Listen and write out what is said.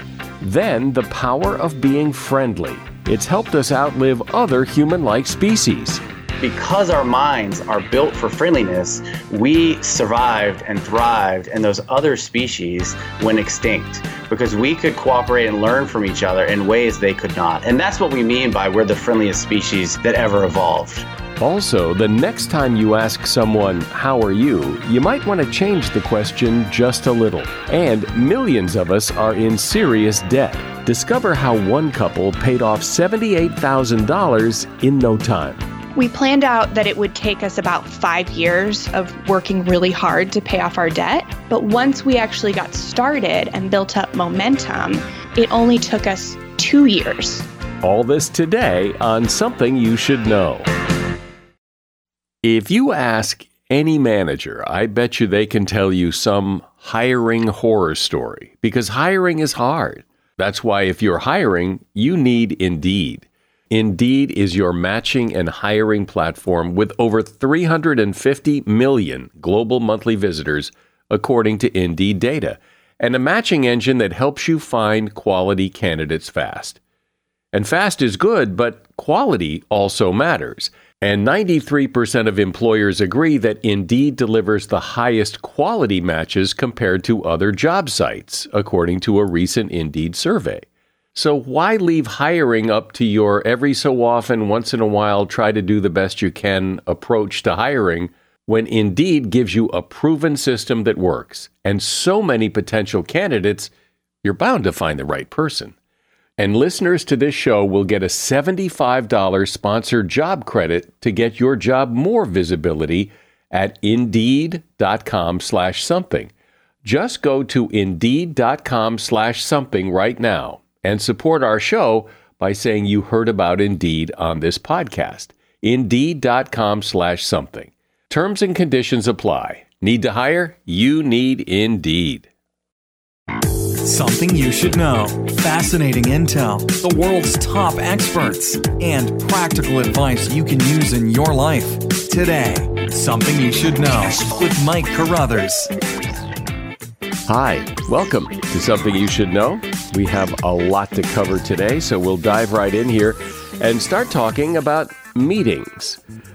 Then, the power of being friendly. It's helped us outlive other human like species. Because our minds are built for friendliness, we survived and thrived, and those other species went extinct because we could cooperate and learn from each other in ways they could not. And that's what we mean by we're the friendliest species that ever evolved. Also, the next time you ask someone, How are you? you might want to change the question just a little. And millions of us are in serious debt. Discover how one couple paid off $78,000 in no time. We planned out that it would take us about five years of working really hard to pay off our debt. But once we actually got started and built up momentum, it only took us two years. All this today on Something You Should Know. If you ask any manager, I bet you they can tell you some hiring horror story because hiring is hard. That's why if you're hiring, you need Indeed. Indeed is your matching and hiring platform with over 350 million global monthly visitors, according to Indeed data, and a matching engine that helps you find quality candidates fast. And fast is good, but quality also matters. And 93% of employers agree that Indeed delivers the highest quality matches compared to other job sites, according to a recent Indeed survey. So, why leave hiring up to your every so often, once in a while, try to do the best you can approach to hiring when Indeed gives you a proven system that works and so many potential candidates, you're bound to find the right person. And listeners to this show will get a $75 sponsored job credit to get your job more visibility at indeed.com slash something. Just go to indeed.com slash something right now and support our show by saying you heard about Indeed on this podcast. Indeed.com slash something. Terms and conditions apply. Need to hire? You need Indeed. Something you should know. Fascinating intel, the world's top experts, and practical advice you can use in your life. Today, Something You Should Know with Mike Carruthers. Hi, welcome to Something You Should Know. We have a lot to cover today, so we'll dive right in here and start talking about meetings.